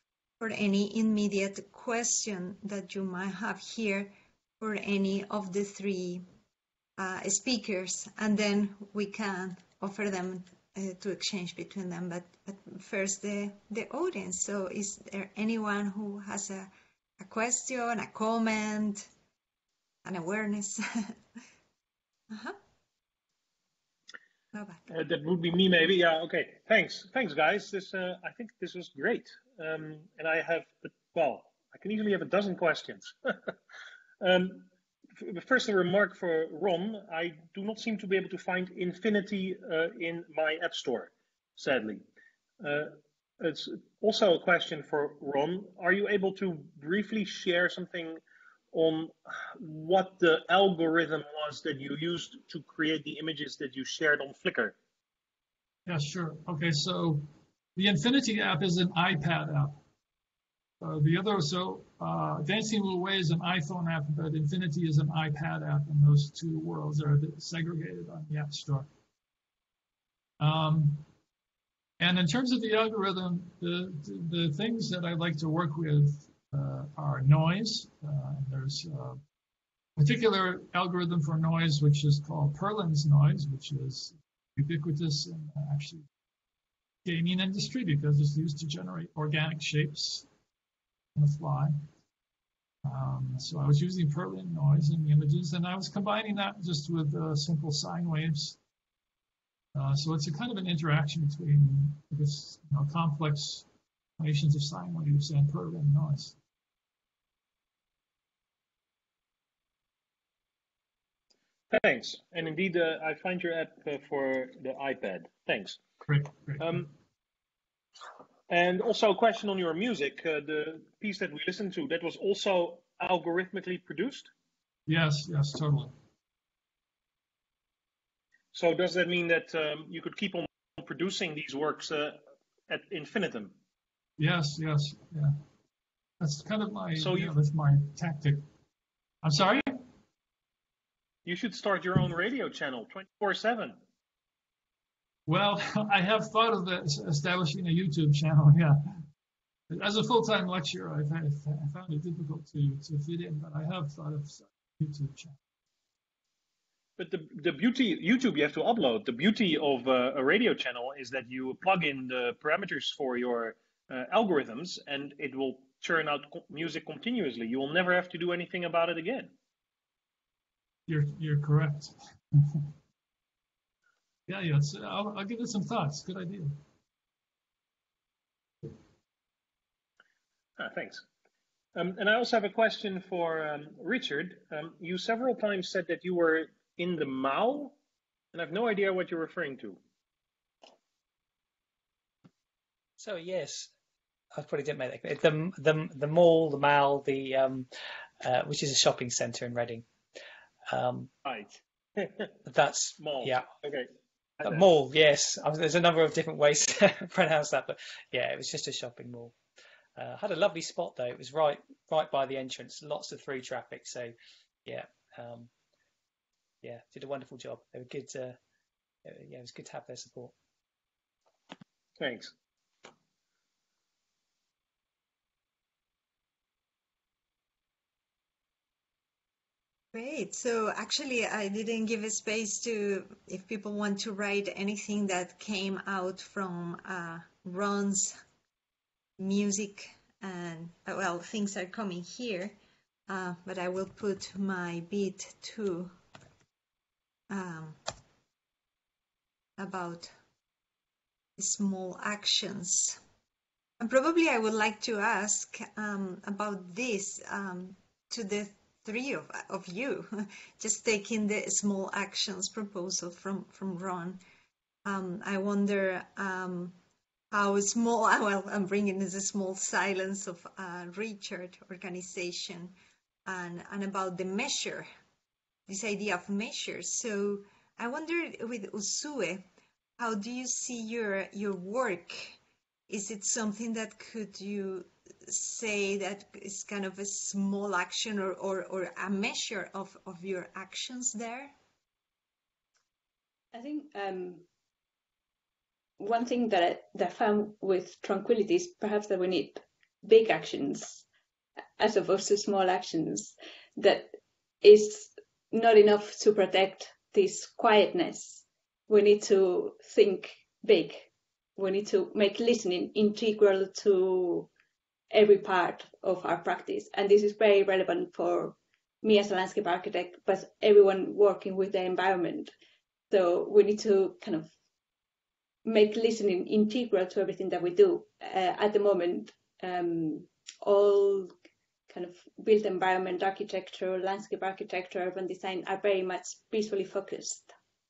for any immediate question that you might have here for any of the three uh, speakers, and then we can offer them uh, to exchange between them. But, but first, the, the audience. So, is there anyone who has a, a question, a comment, an awareness? uh-huh. Uh, that would be me, maybe. Yeah. Okay. Thanks. Thanks, guys. This uh, I think this was great. Um, and I have, well, I can easily have a dozen questions. um, first, a remark for Ron. I do not seem to be able to find Infinity uh, in my App Store, sadly. Uh, it's also a question for Ron. Are you able to briefly share something on what the algorithm was that you used to create the images that you shared on Flickr? Yeah, sure. Okay, so the Infinity app is an iPad app. Uh, the other, so uh, Dancing Little Way is an iPhone app, but Infinity is an iPad app, and those two worlds are segregated on the App Store. Um, and in terms of the algorithm, the, the, the things that I like to work with uh, are noise. Uh, there's a particular algorithm for noise, which is called Perlin's noise, which is ubiquitous in actually gaming industry because it's used to generate organic shapes on the fly. Um, so I was using Perlin noise in the images, and I was combining that just with uh, simple sine waves. Uh, so it's a kind of an interaction between this you know, complex combinations of sine waves and Perlin noise. Thanks. And indeed, uh, I find your app uh, for the iPad. Thanks. Great. great. Um, and also a question on your music. Uh, the piece that we listened to, that was also algorithmically produced? Yes, yes, totally. So does that mean that um, you could keep on producing these works uh, at infinitum? Yes, yes, yeah. That's kind of my, so you, know, that's my tactic. I'm sorry? You should start your own radio channel 24 7. Well, I have thought of establishing a YouTube channel. Yeah, as a full-time lecturer, I've had, I found it difficult to to fit in, but I have thought of YouTube channel. But the the beauty YouTube you have to upload. The beauty of uh, a radio channel is that you plug in the parameters for your uh, algorithms, and it will churn out co music continuously. You will never have to do anything about it again. You're you're correct. yeah, yeah. I'll, I'll give it some thoughts. Good idea. Ah, thanks. Um, and I also have a question for um, Richard. Um, you several times said that you were in the Mao, and I have no idea what you're referring to. So yes, I probably didn't make that. The the the mall, the mall, the um, uh, which is a shopping centre in Reading. Um, right. that's mall. Yeah. Okay. A mall, yes. There's a number of different ways to pronounce that, but yeah, it was just a shopping mall. Uh, had a lovely spot though. It was right right by the entrance. Lots of through traffic. So yeah, um, yeah, did a wonderful job. They were good. Uh, yeah, it was good to have their support. Thanks. Great. So actually, I didn't give a space to, if people want to write anything that came out from uh, Ron's music and, uh, well, things are coming here, uh, but I will put my bit too um, about small actions. And probably I would like to ask um, about this um, to the three of, of you, just taking the small actions proposal from, from Ron. Um, I wonder um, how small, well, I'm bringing this small silence of uh, Richard organization and, and about the measure, this idea of measures. So I wonder with Usue, how do you see your, your work? Is it something that could you say that it's kind of a small action or, or, or a measure of, of your actions there? I think um, one thing that I, that I found with tranquility is perhaps that we need big actions as opposed to small actions. That is not enough to protect this quietness. We need to think big. We need to make listening integral to every part of our practice. And this is very relevant for me as a landscape architect, but everyone working with the environment. So we need to kind of make listening integral to everything that we do. Uh, at the moment, um, all kind of built environment architecture, landscape architecture, urban design are very much visually focused.